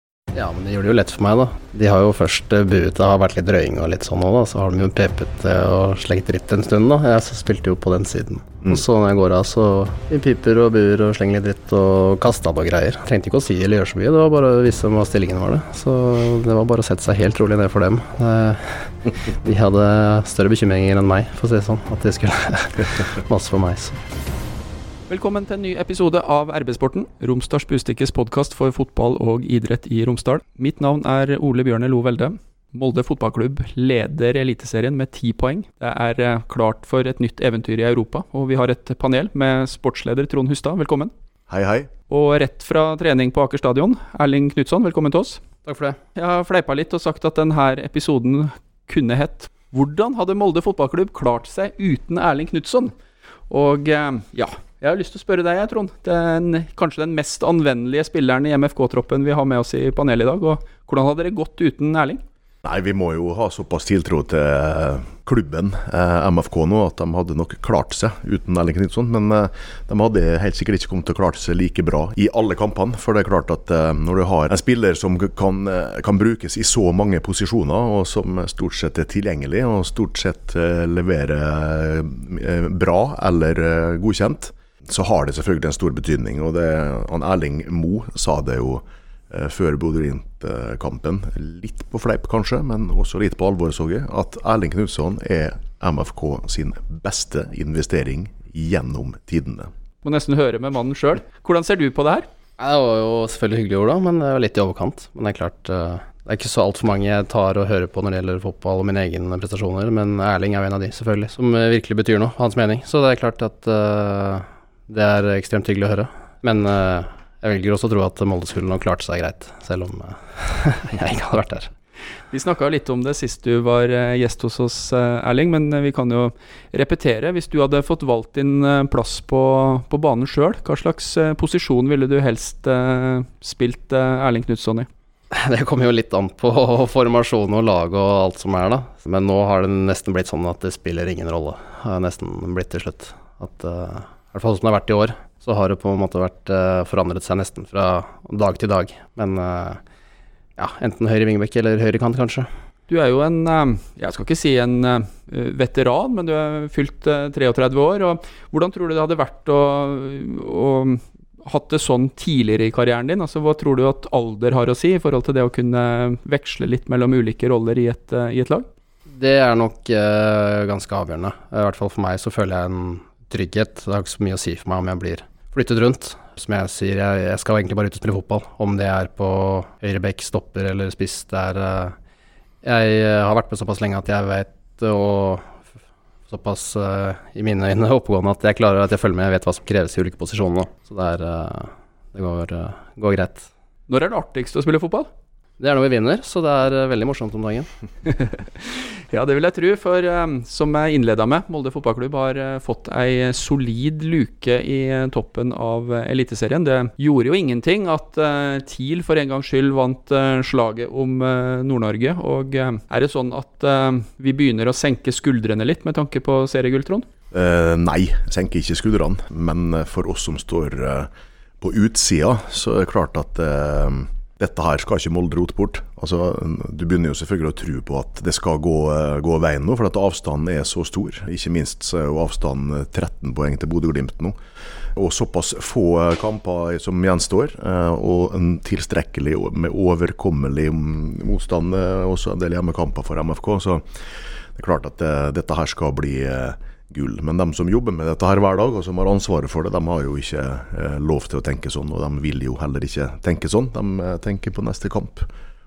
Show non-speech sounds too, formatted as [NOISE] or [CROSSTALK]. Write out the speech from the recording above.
Ja, men det gjør det jo lett for meg, da. De har jo først uh, buet det har vært litt drøying og litt sånn òg, da. Så har de jo pepet uh, og slengt dritt en stund, da. Jeg så spilte jo på den siden. Mm. Og så når jeg går av, så vi piper og buer og slenger litt dritt og kasta på greier. Trengte ikke å si eller gjøre så mye, det var bare å vise dem hva stillingen var, det. Så det var bare å sette seg helt rolig ned for dem. Uh, [LAUGHS] de hadde større bekymringer enn meg, for å si det sånn. At de skulle [LAUGHS] masse for meg. Så. Velkommen til en ny episode av RB-sporten, Romsdals Bustikkes podkast for fotball og idrett i Romsdal. Mitt navn er Ole Bjørne Lo Velde. Molde fotballklubb leder Eliteserien med ti poeng. Det er eh, klart for et nytt eventyr i Europa, og vi har et panel med sportsleder Trond Hustad, velkommen. Hei, hei. Og rett fra trening på Aker stadion, Erling Knutson, velkommen til oss. Takk for det. Jeg har fleipa litt og sagt at denne episoden kunne hett Hvordan hadde Molde fotballklubb klart seg uten Erling Knutson? Og eh, ja, jeg har lyst til å spørre deg, Trond. Den, kanskje den mest anvendelige spilleren i MFK-troppen vi har med oss i panelet i dag. Og hvordan hadde dere gått uten Erling? Nei, Vi må jo ha såpass tiltro til eh, klubben, eh, MFK, nå, at de hadde nok klart seg uten Erling Knutson. Men eh, de hadde helt sikkert ikke kommet til å klare seg like bra i alle kampene. For det er klart at eh, når du har en spiller som kan, eh, kan, brukes i så mange posisjoner, og som stort sett er tilgjengelig, og stort sett eh, leverer bra eller godkjent, så har det selvfølgelig en stor betydning. og det, han Erling Mo sa det jo eh, før Bodø-Glimt-kampen, litt på fleip kanskje, men også litt på alvor, så jeg, at Erling Knutson er MFK sin beste investering gjennom tidene. Må nesten høre med mannen sjøl. Hvordan ser du på det her? Det var jo selvfølgelig hyggelige ord, da, men det var litt i overkant. Men det er klart eh, det er ikke så altfor mange jeg tar og hører på når det gjelder fotball og mine egne prestasjoner, men Erling er jo en av de, selvfølgelig, som virkelig betyr noe, hans mening. Så det er klart at uh, det er ekstremt hyggelig å høre. Men uh, jeg velger også å tro at Molde skulle nok klart seg greit, selv om uh, [LAUGHS] jeg ikke hadde vært der. Vi snakka litt om det sist du var uh, gjest hos oss, Erling, men vi kan jo repetere. Hvis du hadde fått valgt din plass på, på banen sjøl, hva slags posisjon ville du helst spilt Erling Knutson i? [LAUGHS] Det kommer jo litt an på [LAUGHS] formasjon og lag og alt som er, da. Men nå har det nesten blitt sånn at det spiller ingen rolle. Det har nesten blitt til slutt. At i hvert fall som det har vært i år, så har det på en måte vært uh, forandret seg nesten fra dag til dag. Men uh, ja, enten høyre vingbekk eller høyre kant, kanskje. Du er jo en, uh, jeg skal ikke si en veteran, men du er fylt 33 år. og Hvordan tror du det hadde vært å, å hatt det sånn tidligere i karrieren din? Altså, Hva tror du at alder har å si i forhold til det å kunne veksle litt mellom ulike roller i et, i et lag? Det er nok ganske avgjørende. I hvert fall for meg så føler jeg en trygghet. Det har ikke så mye å si for meg om jeg blir flyttet rundt. Som jeg sier, jeg, jeg skal egentlig bare ut og spille fotball. Om det er på høyre bekk, stopper eller spiss. Det er uh, Jeg har vært med såpass lenge at jeg vet og såpass uh, i mine øyne [LAUGHS] oppegående at jeg klarer at jeg følger med, jeg vet hva som kreves i ulike posisjoner. Så det, er, det går, går greit. Når er det artigst å spille fotball? Det er når vi vinner, så det er uh, veldig morsomt om dagen. [LAUGHS] ja, det vil jeg tro. For um, som jeg innleda med, Molde fotballklubb har uh, fått ei solid luke i uh, toppen av Eliteserien. Det gjorde jo ingenting at TIL for en gangs skyld vant slaget om Nord-Norge. Og er det sånn at vi begynner å senke skuldrene litt med tanke på seriegull, Trond? nei, senker ikke skuldrene. Men for oss som står på utsida, så er det klart at dette her skal ikke Molde rote bort. Altså, du begynner jo selvfølgelig å tro på at det skal gå, gå veien nå, for at avstanden er så stor. Ikke minst så er jo avstanden 13 poeng til Bodø-Glimt nå. Og såpass få kamper som gjenstår, eh, og en tilstrekkelig med overkommelig motstand, eh, også en del hjemmekamper for MFK. Så det er klart at det, dette her skal bli eh, gull. Men de som jobber med dette her hver dag, og som har ansvaret for det, de har jo ikke eh, lov til å tenke sånn. Og de vil jo heller ikke tenke sånn. De eh, tenker på neste kamp